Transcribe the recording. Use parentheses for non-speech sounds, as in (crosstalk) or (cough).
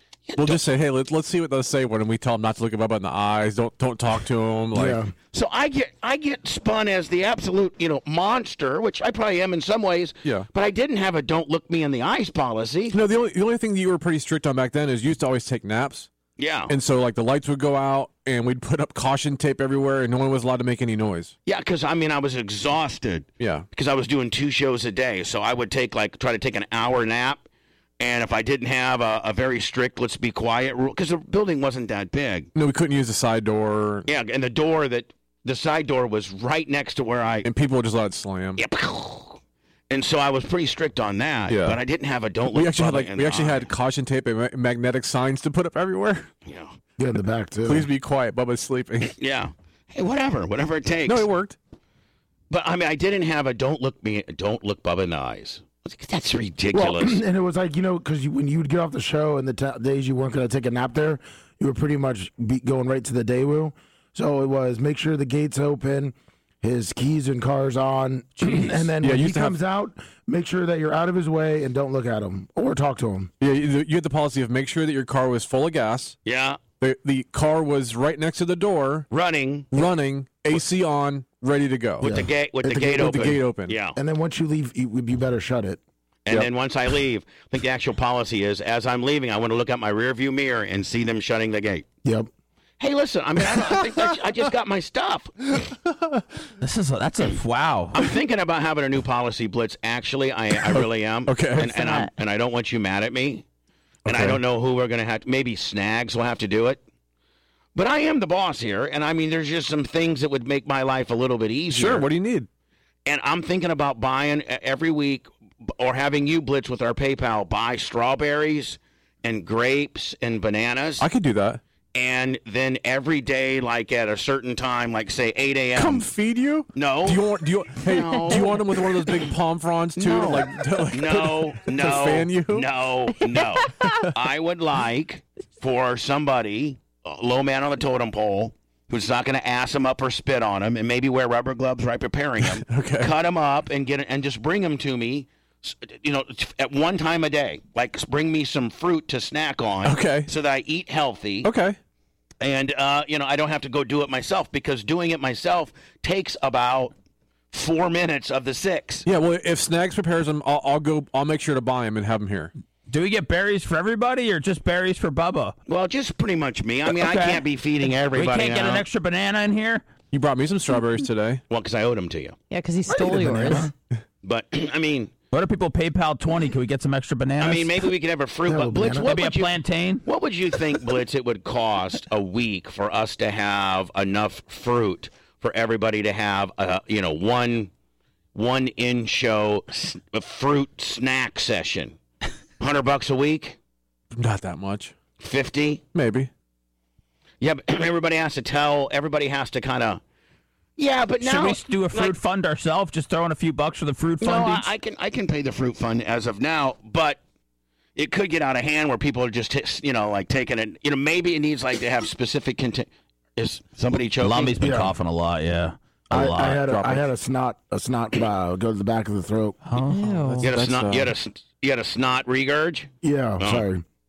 We'll just say, hey, let's let's see what they'll say when we tell them not to look Bubba in the eyes. Don't don't talk to him. Like, Yeah. So I get I get spun as the absolute, you know, monster, which I probably am in some ways. Yeah. But I didn't have a don't look me in the eyes policy. No, the only the only thing that you were pretty strict on back then is you used to always take naps, Yeah. and so like the lights would go out, and we'd put up caution tape everywhere, and no one was allowed to make any noise. yeah, because I mean I was exhausted Yeah, because I was doing two shows a day, so I would take like try to take an hour nap, and if I didn't have a, a very strict let's be quiet rule, because the building wasn't that big. no, we couldn't use the side door, Yeah, and the door that the side door was right next to where I. and people would just let it slam. Yeah, And so I was pretty strict on that. Yeah. But I didn't have a don't look. We actually had Bubba like in we the actually eye. had caution tape and ma- magnetic signs to put up everywhere. (laughs) Yeah. Yeah, in the back too. (clears throat) Please be quiet, Bubba's (laughs) sleeping. Yeah. Hey, whatever, whatever it takes. no, it worked. But I mean, I didn't have a don't look me, don't look Bubba in the eyes. That's (clears throat) ridiculous. (clears throat) and it was like you know because you, when you would get off the show and the t- days you weren't going to take a nap there, you were pretty much be- going right to the daewoo. So it was make sure the gates open, his keys and cars on, (clears throat) and then Yeah, when you he used to have- comes out, make sure that you're out of his way and don't look at him or talk to him. Yeah, you you had the policy of make sure that your car was full of gas. yeah, The the car was right next to the door, running running, AC on, ready to go. with the gate with the, With the gate- gate with open. the gate open. Yeah, and, And then once you leave, you, you better shut it. then once I leave, I think the actual policy is as I'm leaving, I want to look out my rearview mirror and see them shutting the gate. Yep. Hey, listen, I mean, I, don't, I, think that's, I just got my stuff. This is a, that's a wow. I'm thinking about having a new policy blitz. (clears throat) Actually, I, I really am. Okay. and, and I'm and I don't want you mad at me. And I don't know who we're gonna have. Maybe Snags will have to do it. But I am the boss here, and I mean, there's just some things that would make my life a little bit easier. Sure. What do you need? and I'm thinking about buying uh, every week b- or having you blitz with our PayPal buy strawberries and grapes and bananas I could do that. and then every day like at a certain time like say 8 a.m Come feed you. No. Do you want? Do you hey? No. Do you want them with one of those big palm fronds too? No. To like, (laughs) to like no no fan you? no (laughs) no i would like for somebody uh, low man on the totem pole who's not going to ass him up or spit on him and maybe wear rubber gloves right preparing him (laughs) Okay. cut him up and get and just bring him to me s- you know t- at one time a day like bring me some fruit to snack on Okay. so that i eat healthy Okay. and uh, you know I don't have to go do it myself because doing it myself takes about four minutes of the six. Yeah. Well, if Snags prepares them, I'll, I'll go. I'll make sure to buy them and have them here. Do we get berries for everybody or just berries for Bubba? Well, just pretty much me. I mean, I Okay. can't be feeding We everybody. can't get now. an extra banana in here. You brought me some strawberries today. Well, because I owed them to you. Yeah, because he stole yours. But (clears throat) I mean, What if people PayPal twenty? Can we get some extra bananas? I mean, maybe we could have a fruit. Yeah, But Blitz, banana. what maybe a would, you, plantain. what would you think, Blitz? It would cost a week for us to have enough fruit for everybody to have, uh, you know, one one in show s- a fruit snack session. 100 bucks a week? Not that much. 50? Maybe. Yeah, but (clears throat) everybody has to tell, everybody has to kind of Yeah, but now- should we s- do a fruit like- fund ourselves? Just throw in a few bucks for the fruit No, fund. I, each? I can I can pay the fruit fund as of (laughs) now, Oh, but it could get out of hand where people are just hit- you know like taking it. You know, maybe it needs like to have specific content. Is somebody choking? Lumby's been coughing a lot. Yeah, a I, lot. I had a, I had a snot a snot uh, go to the back of the throat. Oh, You had a snot. You had a, s- you had a snot regurg. yeah. Oh. Sorry.